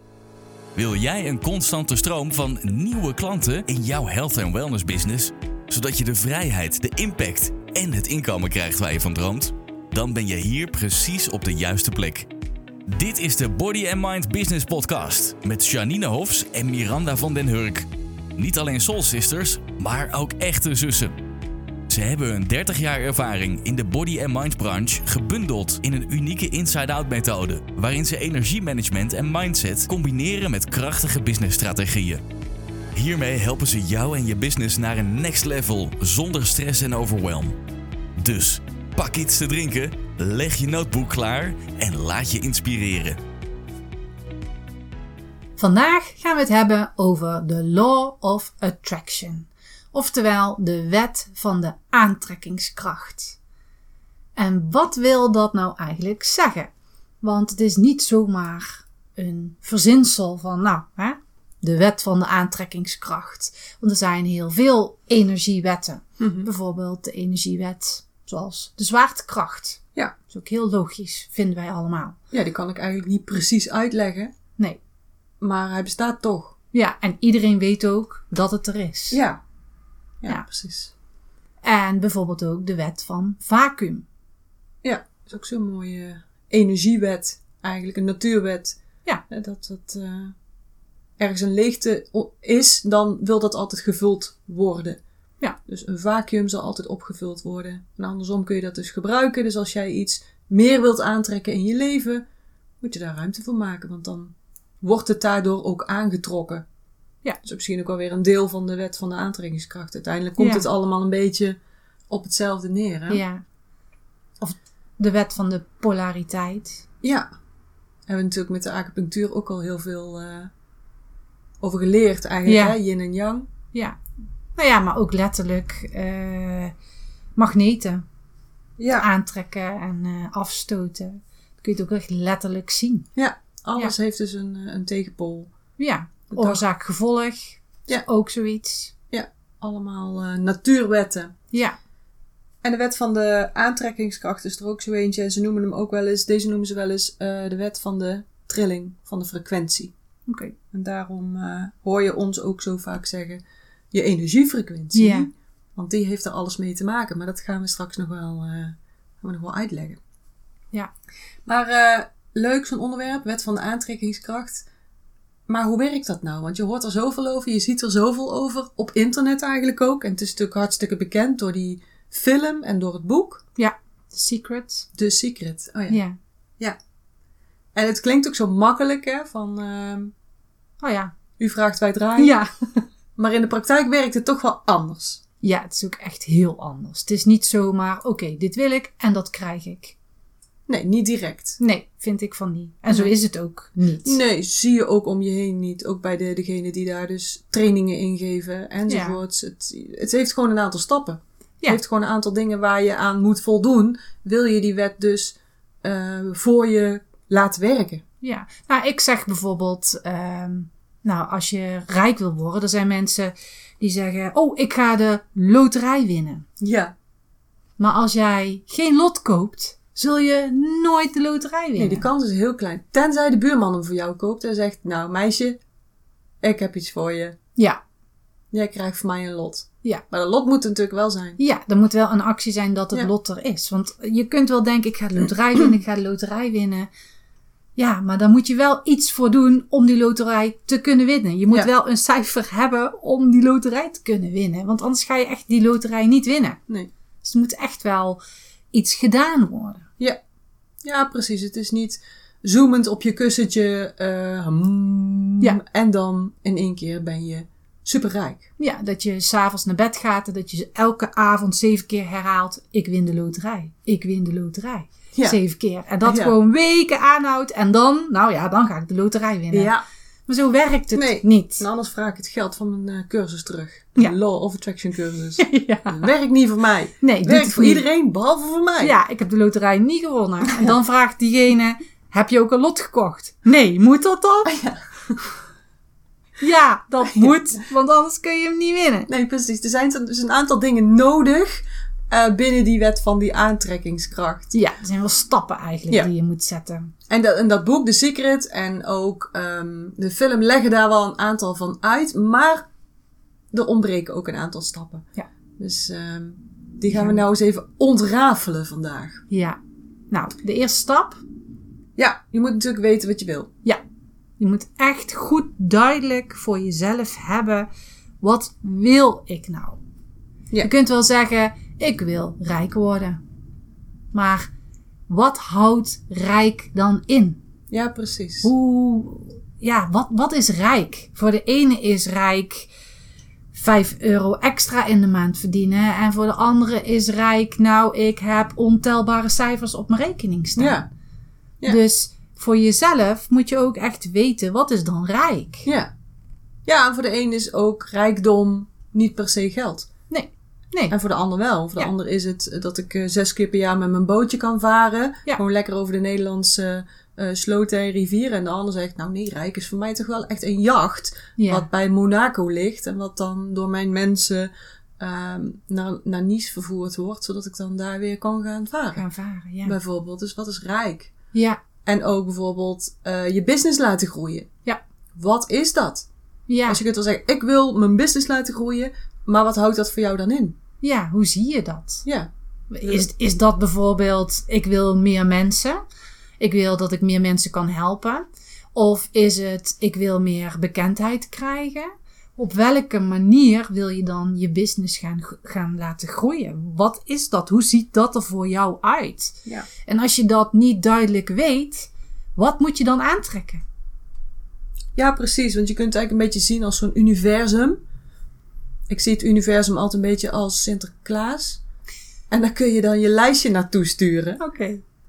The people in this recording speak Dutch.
Wil jij een constante stroom van nieuwe klanten in jouw health en wellness business, zodat je de vrijheid, de impact en het inkomen krijgt waar je van droomt? Dan ben je hier precies op de juiste plek. Dit is de Body and Mind Business Podcast met Janine Hofs en Miranda van den Hurk. Niet alleen soul sisters, maar ook echte zussen. Ze hebben hun 30 jaar ervaring in de body and mind branche gebundeld in een unieke inside-out methode, waarin ze energiemanagement en mindset combineren met krachtige businessstrategieën. Hiermee helpen ze jou en je business naar een next level zonder stress en overwhelm. Dus pak iets te drinken, leg je notebook klaar en laat je inspireren. Vandaag gaan we het hebben over de Law of Attraction, oftewel de wet van de aantrekkingskracht. En wat wil dat nou eigenlijk zeggen? Want het is niet zomaar een verzinsel van, nou, hè, de wet van de aantrekkingskracht. Want er zijn heel veel energiewetten. Mhm. Bijvoorbeeld de energiewet, zoals de zwaartekracht. Ja. Dat is ook heel logisch, vinden wij allemaal. Ja, die kan ik eigenlijk niet precies uitleggen, Nee. maar hij bestaat toch. Ja, en iedereen weet ook dat het er is. Ja. Ja, Ja. precies. En bijvoorbeeld ook de wet van vacuüm. Ja, dat is ook zo'n mooie energiewet, eigenlijk een natuurwet. Ja. Hè, Dat, dat eh, ergens een leegte o- is, dan wil dat altijd gevuld worden. Ja. Dus een vacuüm zal altijd opgevuld worden. En andersom kun je dat dus gebruiken. Dus als jij iets meer wilt aantrekken in je leven, moet je daar ruimte voor maken, want dan wordt het daardoor ook aangetrokken. Ja. Dat is misschien ook alweer een deel van de wet van de aantrekkingskracht. Uiteindelijk komt Ja. het allemaal een beetje op hetzelfde neer. Hè? Ja. Of- de wet van de polariteit. Ja. Hebben we natuurlijk met de acupunctuur ook al heel veel eh, over geleerd eigenlijk, Ja. hè? Yin en yang. Ja. Nou ja, maar ook letterlijk eh, magneten Ja. aantrekken en eh, afstoten. Dan kun je het ook echt letterlijk zien. Ja, alles heeft dus een, eh, een tegenpool. Ja. De dag- Oorzaak-gevolg. Ja. Ook zoiets. Allemaal eh, natuurwetten. Ja. En de wet van de aantrekkingskracht is er ook zo eentje. En ze noemen hem ook wel eens, deze noemen ze wel eens eh, de wet van de trilling, van de frequentie. Oké. En daarom eh, hoor je ons ook zo vaak zeggen, je energiefrequentie. Ja. Want die heeft er alles mee te maken. Maar dat gaan we straks nog wel, eh, gaan we nog wel uitleggen. Ja. Maar eh, leuk zo'n onderwerp, wet van de aantrekkingskracht. Maar hoe werkt dat nou? Want je hoort er zoveel over, je ziet er zoveel over. Op internet eigenlijk ook. En het is natuurlijk hartstikke bekend door die film en door het boek. The secret. The Secret. Oh ja. Ja. En het klinkt ook zo makkelijk hè, van ehm, Oh ja. u vraagt wij draaien. Ja. Maar in de praktijk werkt het toch wel anders. Ja, het is ook echt heel anders. Het is niet zomaar, oké, dit wil ik en dat krijg ik. Nee, niet direct. Nee, vind ik van niet. En zo Nee. is het ook niet. Mhm. Nee, zie je ook om je heen niet. Ook bij de, degenen die daar dus trainingen in geven enzovoorts. Het, het heeft gewoon een aantal stappen. Het Ja. heeft gewoon een aantal dingen waar je aan moet voldoen. Wil je die wet dus eh, voor je laten werken? Ja, nou, ik zeg bijvoorbeeld, ehm, nou, als je rijk wil worden, er zijn mensen die zeggen, oh, ik ga de loterij winnen. Ja. Maar als jij geen lot koopt, zul je nooit de loterij winnen. Nee, die kans is heel klein. Tenzij de buurman hem voor jou koopt en zegt: Nou, meisje, ik heb iets voor je. Ja, Jij krijgt van mij een lot. Ja. Maar dat lot moet er natuurlijk wel zijn. ja, er moet wel een actie zijn dat het Ja. lot er is. Want je kunt wel denken, ik ga de loterij winnen, ik ga de loterij winnen. Ja, maar dan moet je wel iets voor doen om die loterij te kunnen winnen. Je moet Ja. wel een cijfer hebben om die loterij te kunnen winnen. Want anders ga je echt die loterij niet winnen. Nee. Dus er moet echt wel iets gedaan worden. Ja. Ja, precies. Het is niet zoemend op je kussentje. eh, hmm, Ja. En dan in één keer ben je superrijk. Ja, dat je s'avonds naar bed gaat en dat je elke avond zeven keer herhaalt: Ik win de loterij. Ik win de loterij. Ja. Zeven keer. En dat Ja. gewoon weken aanhoudt. En dan, nou ja, dan ga ik de loterij winnen. Ja. Maar Maar zo werkt het Nee. Nou. niet. En anders vraag ik het geld van mijn eh, cursus terug. Ja. De Law of Attraction cursus. ja. Werkt niet voor mij. Nee, doet Werkt het voor niet. iedereen, behalve voor mij. Ja, ik heb de loterij niet gewonnen. En dan vraagt diegene, heb je ook een lot gekocht? Nee, moet dat Ah, dan? Ja, dat moet, want anders kun je hem niet winnen. Nee, precies. Er zijn dus een aantal dingen nodig eh, binnen die wet van die aantrekkingskracht. Ja, er zijn wel stappen eigenlijk Ja. die je moet zetten. En dat, en dat boek, The Secret, en ook ehm, de film leggen daar wel een aantal van uit. Maar er ontbreken ook een aantal stappen. Ja. Dus ehm, die gaan we nou eens even ontrafelen vandaag. Ja, nou, de eerste stap. Ja, je moet natuurlijk weten wat je wil. Ja, je moet echt goed duidelijk voor jezelf hebben. Wat wil ik nou? Ja. Je kunt wel zeggen, ik wil rijk worden. Maar wat houdt rijk dan in? Ja, precies. Hoe, ja, wat, wat is rijk? Voor de ene is rijk 5 euro extra in de maand verdienen. En voor de andere is rijk, nou, ik heb ontelbare cijfers op mijn rekening staan. Ja, ja. Dus voor jezelf moet je ook echt weten, wat is dan rijk? ja. Ja, en voor de een is ook rijkdom niet per se geld. Nee, nee. En voor de ander wel. Voor de Ja. ander is het eh, dat ik eh, zes keer per jaar met mijn bootje kan varen. Ja. Gewoon lekker over de Nederlandse eh sloten en rivieren. En de ander zegt, nou nee, rijk is voor mij toch wel echt een jacht. Ja. Wat bij Monaco ligt. En wat dan door mijn mensen ehm, naar, naar Nice vervoerd wordt. Zodat ik dan daar weer kan gaan varen. Gaan varen, ja. Bijvoorbeeld. Dus wat is rijk? Ja, En ook bijvoorbeeld eh, je business laten groeien. ja, Wat is dat? ja, Als je kunt wel zeggen, ik wil mijn business laten groeien. Maar wat houdt dat voor jou dan in? ja. Hoe zie je dat? Ja, Is, is dat bijvoorbeeld, ik wil meer mensen. Ik wil dat ik meer mensen kan helpen. Of is het, ik wil meer bekendheid krijgen. Op welke manier wil je dan je business gaan, gro- gaan laten groeien? Wat is dat? Hoe ziet dat er voor jou uit? ja. En als je dat niet duidelijk weet, wat moet je dan aantrekken? Ja, precies. Want je kunt het eigenlijk een beetje zien als zo'n universum. Ik zie het universum altijd een beetje als Sinterklaas. En daar kun je dan je lijstje naartoe sturen. Oké.